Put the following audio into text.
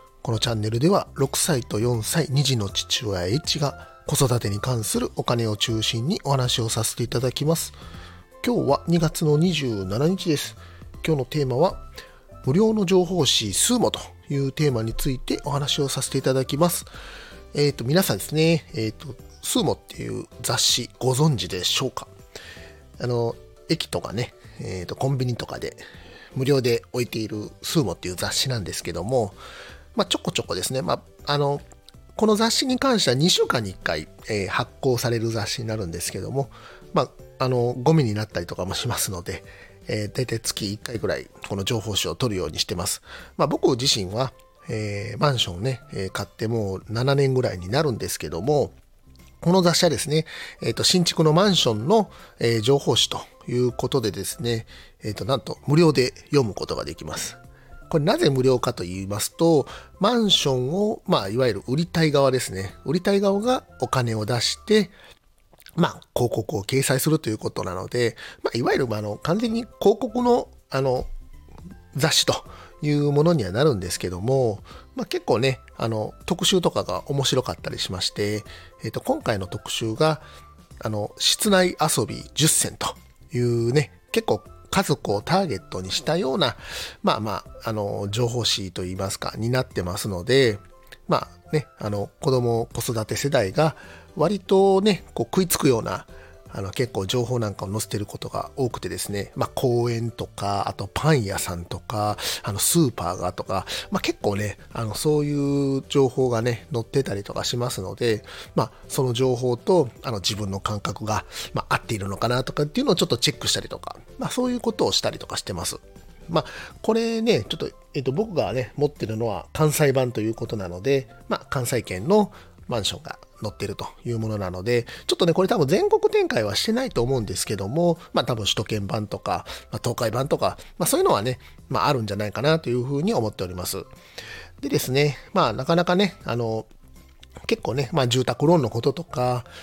このチャンネルでは6歳と4歳2児の父親エッチが子育てに関するお金を中心にお話をさせていただきます。今日は2月の27日です。今日のテーマは無料の情報誌スーモというテーマについてお話をさせていただきます。えっ、と、皆さんですね、えっ、と、スーモっていう雑誌ご存知でしょうか？あの、駅とかね、えっ、と、コンビニとかで無料で置いているスーモっていう雑誌なんですけども、まあ、ちょこちょこですね、まあ、あの、この雑誌に関しては2週間に1回、えー発行される雑誌になるんですけども、まあ、あの、ゴミになったりとかもしますので、えー、大体月1回ぐらいこの情報誌を取るようにしてます。まあ、僕自身は、えーマンションをね、えー買ってもう7年ぐらいになるんですけども、この雑誌はですね、えっ、と、新築のマンションの、えー情報誌ということでですね、えっ、と、なんと無料で読むことができます。これなぜ無料かと言いますと、マンションを、まあ、いわゆる売りたい側ですね。売りたい側がお金を出して、まあ、広告を掲載するということなので、まあ、いわゆる、まああの、完全に広告の、あの、雑誌というものにはなるんですけども、まあ、結構ね、あの、特集とかが面白かったりしまして、えっ、と、今回の特集が、あの、室内遊び10選というね、結構家族をターゲットにしたような、まあまあ、あの、情報誌といいますか、になってますので、まあね、あの、子供、子育て世代が割とね、こう食いつくような、あの結構情報なんかを載せてることが多くてですね、まあ公園とか、あとパン屋さんとか、あのスーパーがとか、まあ結構ね、あのそういう情報がね、載ってたりとかしますので、まあその情報とあの自分の感覚が、まあ、合っているのかなとかっていうのをちょっとチェックしたりとか、まあそういうことをしたりとかしてます。まあ、これね、ちょっと、えっと、僕がね、持ってるのは関西版ということなので、まあ、関西圏のマンションが載ってるというものなので、ちょっとね、これ多分全国展開はしてないと思うんですけども、まあ多分首都圏版とか、まあ、東海版とか、まあそういうのはね、まああるんじゃないかなというふうに思っております。でですね、まあなかなかね、あの、結構ね、まあ住宅ローンのこととか、